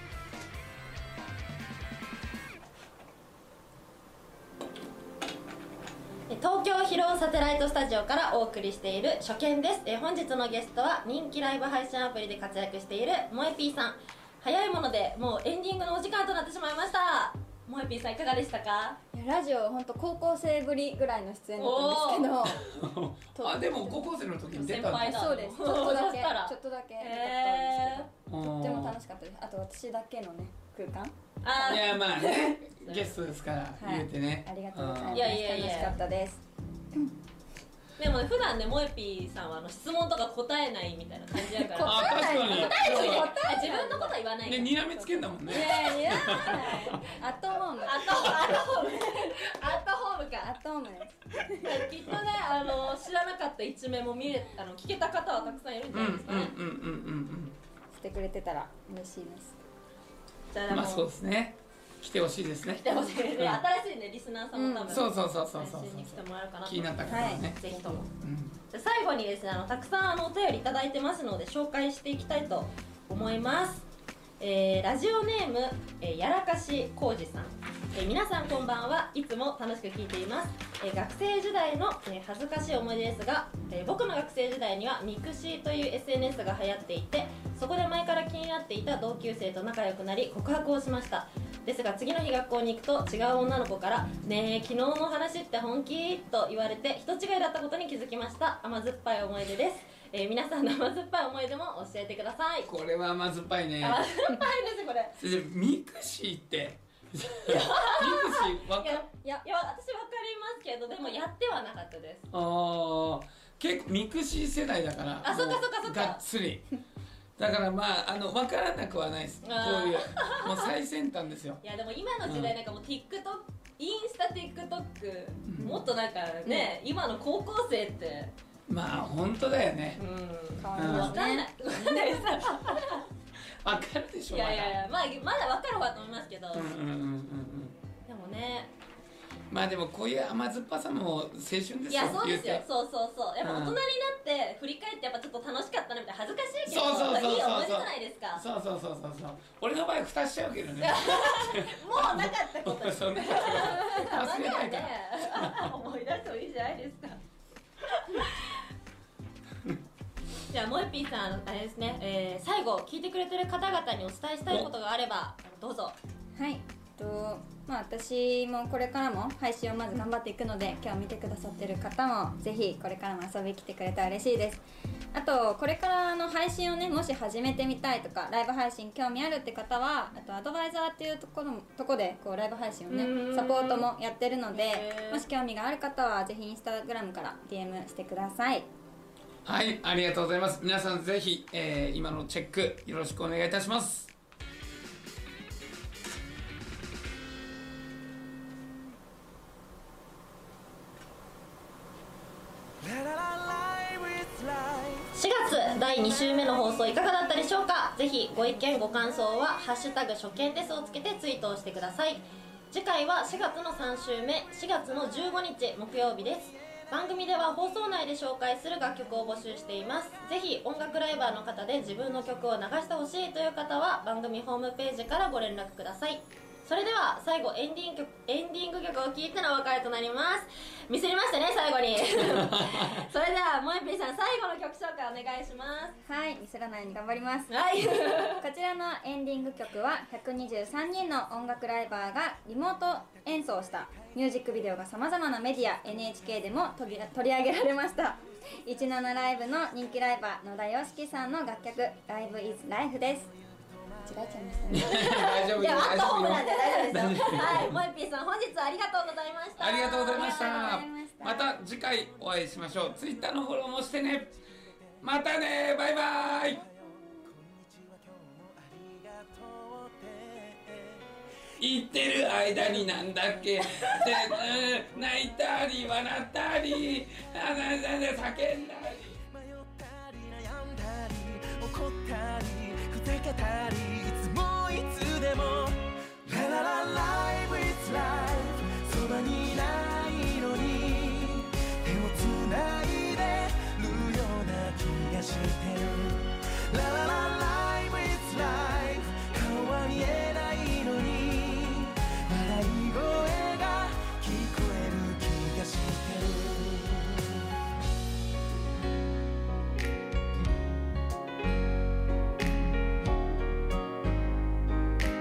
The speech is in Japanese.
え東京疲労サテライトスタジオからお送りしている初見ですえ本日のゲストは人気ライブ配信アプリで活躍している萌えピーさん早いものでもうエンディングのお時間となってしまいました萌えピーさんいかがでしたかいやラジオ本当高校生ぶりぐらいの出演だったんですけあでも高校生の時に出たん先輩だだどそうですちょっとだけそしたらちょっとだけだったんへですうけどんとっても楽しかったですあと私だけのね空間あいーやまあねゲストですからい言うてねありがとうございますいやいやいや楽しかったですでもね普段ねもえぴーさんはあの質問とか答えないみたいな感じだか らあ確かにあ自分のことは言わないかねら睨みつけんだもんいねやいやアットホームアットアットホームアットホームアかットホームですきっとねあの知らなかった一面も見れあの聞けた方はたくさんいるんじうゃんうなんいですかね、うんうんうんしてくれてたら嬉しいですじゃうあんまあもそうですね来てほしいですね来てほしいねうん新しいねリスナーさんも多分、そうそうそうそう来そう週に来てもらうかなと気になったからね、ぜひともうんじゃあ最後にですねあのたくさんあのお便りいただいてますので紹介していきたいと思います、えーラジオネーム、えーやらかしこうじさん、えー皆さんこんばんはいつも楽しく聞いています、えー学生時代の、えー恥ずかしい思い出ですが、えー僕の学生時代にはミクシーという SNS が流行っていてそこで前から気になっていた同級生と仲良くなり告白をしましたですが次の日学校に行くと違う女の子から「ねえ昨日の話って本気?」と言われて人違いだったことに気づきました甘酸っぱい思い出です、えー皆さんの甘酸っぱい思い出も教えてくださいこれは甘酸っぱいね甘酸っぱいですこれ先生ミクシーってミクシーわいやかいやいや私わかりますけどでもやってはなかったですああ結構ミクシー世代だからあそっかもうそっかそっかがっつりだからまああの分からなくはないですこあーういうもう最先端ですよいやでも今の時代なんかもう TikTok、インスタ TikTok、うんもっとなんかね、今の高校生ってまあ本当だよねうん変わうりんまわかすんないねわかんないさ分かるでしょいやいやいやまあまだわかるわと思いますけど、まだうんうんうんうんうんでもねまあでもこういう甘酸っぱさも青春ですよいやそうですよ言てそうそうそうやっぱ大人になって振り返ってやっぱちょっと楽しかったなみたいな恥ずかしいけどそうそうそうそういい思い出じゃないですかそうそうそうそうそう俺の場合蓋しちゃうけど ねもうなかったことに そんなこ とたま忘にれはない から、ね思い出してもいいじゃないですかじゃあもえぴーさんあれですね、えー、最後聞いてくれてる方々にお伝えしたいことがあればどうぞはいえっとまあ私もこれからも配信をまず頑張っていくので今日見てくださってる方もぜひこれからも遊びに来てくれたら嬉しいですあとこれからの配信をねもし始めてみたいとかライブ配信興味あるって方はあとアドバイザーっていうところもとこでこうライブ配信をうーんねサポートもやってるのでへーもし興味がある方はぜひインスタグラムから DM してくださいはいありがとうございます皆さんぜひ、えー今のチェックよろしくお願いいたし ます4月第2週目の放送いかがだったでしょうかぜひご意見ご感想は「ハッシュタグ初見です」をつけてツイートをしてください次回は4月の3週目4月の15日木曜日です番組では放送内で紹介する楽曲を募集していますぜひ音楽ライバーの方で自分の曲を流してほしいという方は番組ホームページからご連絡くださいそれでは最後エンディング曲エンディング曲を聴いてのお別れとなりますミスりましたね最後にそれではもえぴーさん最後の曲紹介お願いしますはいミスらないように頑張りますはい。こちらのエンディング曲は123人の音楽ライバーがリモート演奏したミュージックビデオがさまざまなメディア NHK でも取り取り上げられました17ライブの人気ライバー野田洋樹さんの楽曲「ライブイズライフです間違えちゃいましたね大丈夫いや、アットホームなんでよ大丈夫ですよ。はい、もえぴーさん、本日はありがとうございました。ありがとうございましたありがとうございましたまた次回お会いしましょうツイッターのフォローもしてねまたねバイバイ言ってる間になんだっけでうん泣いたり笑ったりあなんだなんだ叫んだり迷ったり悩んだり怒ったりふざけたりいつもいつでもラララライブ is life そばにいないのに手をつないでるような気がしてるラララライブ is life 顔は見えないのに笑い声が聞こえる気がしてる